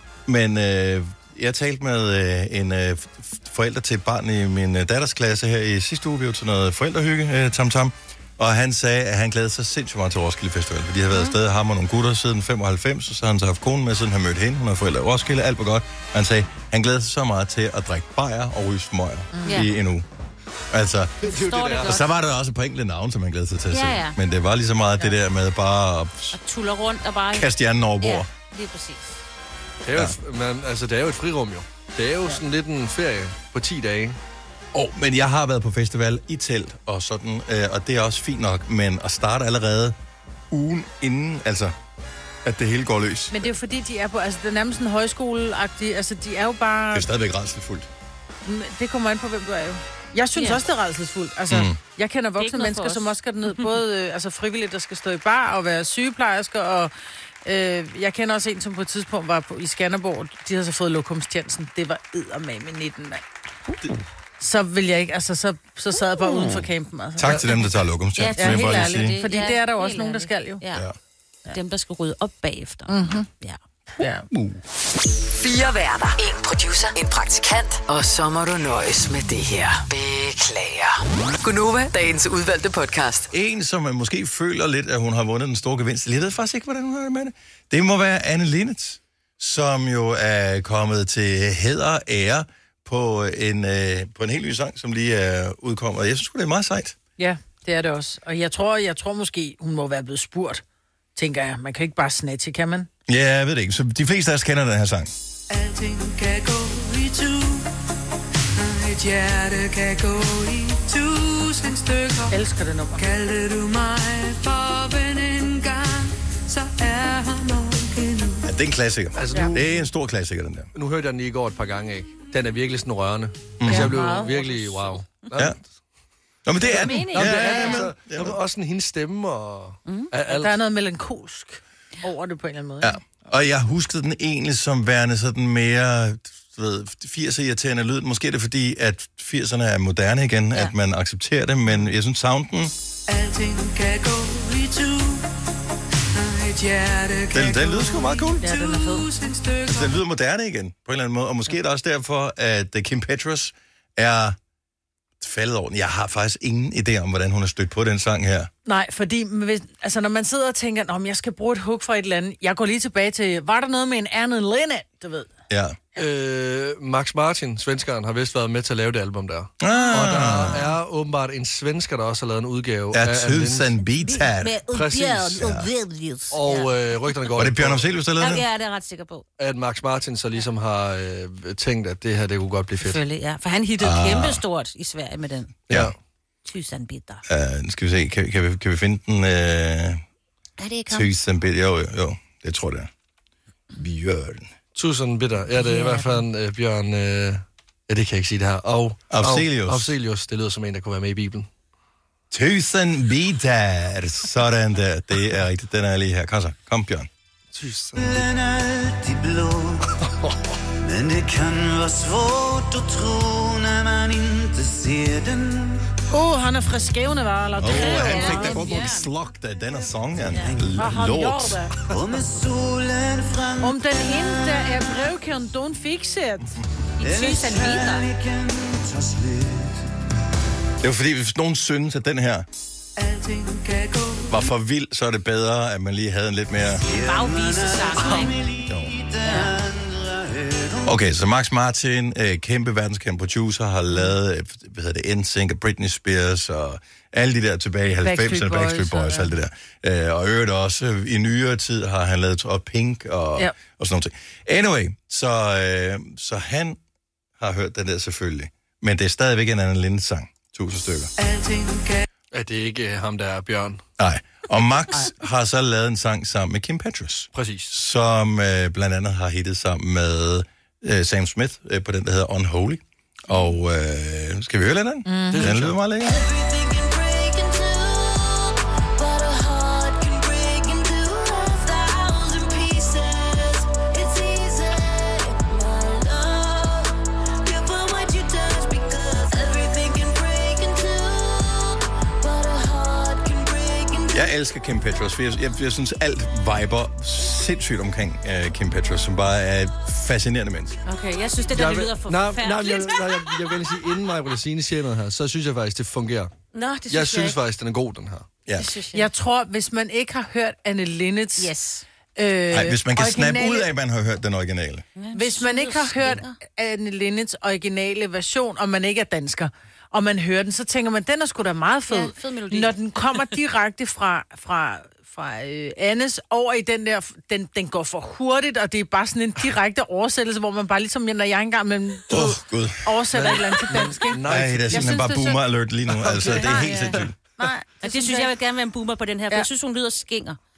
men øh, jeg talte med øh, en øh, f- f- forælder til et barn i min øh, datters klasse her i sidste uge. Vi var til noget forældrehygge, øh, Tam Tam. Og han sagde, at han glædede sig sindssygt meget til Roskilde Festival. Fordi de har været Mhm. afsted, ham og nogle gutter, siden 95. Og så har han så haft konen med, siden han mødte hende. Hun er forældre i Roskilde, alt var godt. Og han sagde, han glædede sig så meget til at drikke bajer og ryge smøger Ja. mm. i en uge. Altså, Det er jo Står det, det der er. og så var der også et par enkelte navne, som han glædede sig til at se. Ja, ja. Men det var lige så meget det der med bare at Og tuller rundt og bare... kaste hjernen over bord. Ja, Ja. lige præcis. Det er jo, et- man, altså, det er jo et frirum jo. Det er jo sådan lidt en ferie på 10 dage. Oh, men jeg har været på festival i telt og sådan, øh, og det er også fint nok. Men at starte allerede ugen inden, altså, at det hele går løs, det Men det er jo fordi, de er på, altså det er nærmest sådan højskoleagtige, altså de er jo bare, er stadigvæk rædselfuldt. det kommer an på, hvem du er jo. Jeg synes Ja. yeah. også, det er redselsfuldt. Altså, mm. jeg kender ikke voksne noget mennesker, for os. som også skal ned, både øh, altså frivilligt, der skal stå i bar og være sygeplejersker, og øh, jeg kender også en, som på et tidspunkt var på, i Skanderborg, de havde så fået lokumstjenesten. Det var eddermame 19, mand. Så vil jeg ikke, altså så, så sad jeg bare uden for campen. Altså. Uh. Tak til dem, der tager lokumstjern. tak. vil jeg helt bare lige ærligt. sige. Fordi det er der jo også helt nogen, der skal ærligt. jo. Ja. Ja. Dem, der skal rydde op bagefter. Mm-hmm. Ja. Ja. Fire værter. En producer. En praktikant. Og så må du nøjes med det her. Beklager. Gunova, dagens udvalgte podcast. En, som man måske føler lidt, at hun har vundet den store gevinst. Jeg ved faktisk ikke, hvordan hun har det med det. Det må være Anne Linnet, som jo er kommet til hæder og ære på en, øh, på en helt ny sang, som lige er udkommet. Jeg synes sgu, det er meget sejt. Ja, det er det også. Og jeg tror, jeg tror måske, hun må være blevet spurgt, tænker jeg. Man kan ikke bare snatche, kan man? Ja, jeg ved det ikke. Så de fleste af os kender den her sang. Alting kan gå i tu Et hjerte kan gå i tusind stykker Jeg elsker det nummer. Kaldte du mig for ven en gang Så er her nok endnu Ja, det er en klassiker. Altså, Altså, nu- ja. Det er en stor klassiker, den der. Nu hørte jeg den lige i går et par gange, ikke? Den er virkelig sådan rørende. Mm. Altså, jeg blev meget. virkelig wow. Ja. Nå, men det er den. Meningen. Ja, Nå, men det ja, er det, ja, altså. men- Nå, men også sådan hendes stemme og mm. alt. Der er noget melankolsk over det på en eller anden måde. ja. Og jeg huskede den egentlig som værende sådan mere du ved, 80'er irriterende lyd. Måske er det fordi, at 80'erne er moderne igen, ja. at man accepterer det, men jeg synes sounden, Alting kan gå i tu Et hjerte kan den, den gå lyder sgu meget cool. Altså, i tusind stykker Den lyder moderne igen, på en eller anden måde. Og måske er det også derfor, at øh, Kim Petras er faldet over den. Jeg har faktisk ingen idé om, hvordan hun har stødt på den sang her. Nej, fordi hvis, altså, når man sidder og tænker, om jeg skal bruge et hook fra et eller andet, jeg går lige tilbage til, var der noget med en Anne Linnet, du ved? Ja. Øh, Max Martin, svenskeren, har vist været med til at lave det album der. Og Ah, der er åbenbart en svensker, der også har lavet en udgave er af Anne Lindes. tusind bitat. Med Præcis, udbjerget ja. og vedlivet. Og øh, rygterne går Var det lidt Bjørn på, Afselius, der Ja, lavede den? ja, det er jeg ret sikker på. at Max Martin så ligesom har øh, tænkt, at det her, det kunne godt blive fedt. Selvfølgelig, ja. For han hittede ah. kæmpestort i Sverige med den. Ja. Tysan bitter. Uh, nu skal vi se, kan, kan, vi, kan vi finde den? Uh, Er det ikke ham? tusind bit. Jo, jo, jo, det tror jeg, det er. Bjørn. Tusind bitter. Ja, det er i hvert fald en, øh, Bjørn... Øh, ja, det kan jeg ikke sige det her. Og Afzelius. Og, Afzelius, det lyder som en, der kunne være med i Bibelen. Tusind bitat. Sådan der. Det er rigtigt. Den er lige her. Kom så. Kom, Bjørn. Tusind. himlen alltid blå Men det kan vara svårt att tro när man inte ser den Åh, oh, han er fra skævne, var eller? Åh, oh, han fik da Bjørn. godt nok slagt af denne sang. Han Hvad har han gjort lort. da? Och med solen fram Om den inte er brevkern, don't fix it. Tysan bitter. kärleken tar slut Det var fordi, hvis nogen synes, at den her, alting kan gå Var for vild, så er det bedre, at man lige havde en lidt mere... Bagvisesangen, ikke? Okay, så Max Martin, øh, kæmpe verdenskendt producer, har lavet, øh, hvad hedder det, NSYNC og Britney Spears og alle de der tilbage i 90'erne, Backstreet Backstreet Boys, Boys Backstreet Boys og og- alt det der. Øh, og i øvrigt også, øh, i nyere tid har han lavet og Pink og, ja. Ja. og sådan noget. Anyway, så, øh, så han har hørt den der selvfølgelig. Men det er stadigvæk en anden Linde sang. Tusind stykker. Alting kan Er det ikke øh, ham, der er Bjørn? Nej. Og Max har så lavet en sang sammen med Kim Petras. Præcis. som øh, blandt andet har hittet sammen med øh, Sam Smith øh, på den, der hedder Unholy. Og øh, skal vi høre lidt af den? Mm. Mhm. Det Den synes lyder jeg. meget lækker. Jeg elsker Kim Petras, for jeg, jeg, jeg synes, alt viber sindssygt omkring øh, Kim Petras, som bare er et fascinerende menneske. Okay, jeg synes, det der det lyder Nej, nej, jeg, forfærdeligt. nej, jeg, jeg vil gerne sige, inden mig Brillesine siger noget her, så synes jeg faktisk, det fungerer. Nå, det synes Jeg synes ikke. faktisk, den er god, den her. Ja. Det synes jeg. Jeg tror, hvis man ikke har hørt Anne Linnets... Yes. Øh, Nej, hvis man kan snappe originale- ud af, at man har hørt den originale. Hvis man ikke har hørt Anne Linnets originale version, og man ikke er dansker, og man hører den, så tænker man, den er sgu da meget fed. Ja, fed melodi. Når den kommer direkte fra, fra, fra øh, Annes over i den der, den, den går for hurtigt, og det er bare sådan en direkte oversættelse, hvor man bare ligesom, når jeg engang men, Åh, oh, gud. oversætter et eller andet til dansk, ikke? Nej, det er synes, simpelthen bare det er synd. boomer alert lige nu. Altså, det er helt sindssygt. Nej, Og det synes jeg, jeg vil gerne være en boomer på den her, for ja. Ja. jeg synes, hun lyder skinger.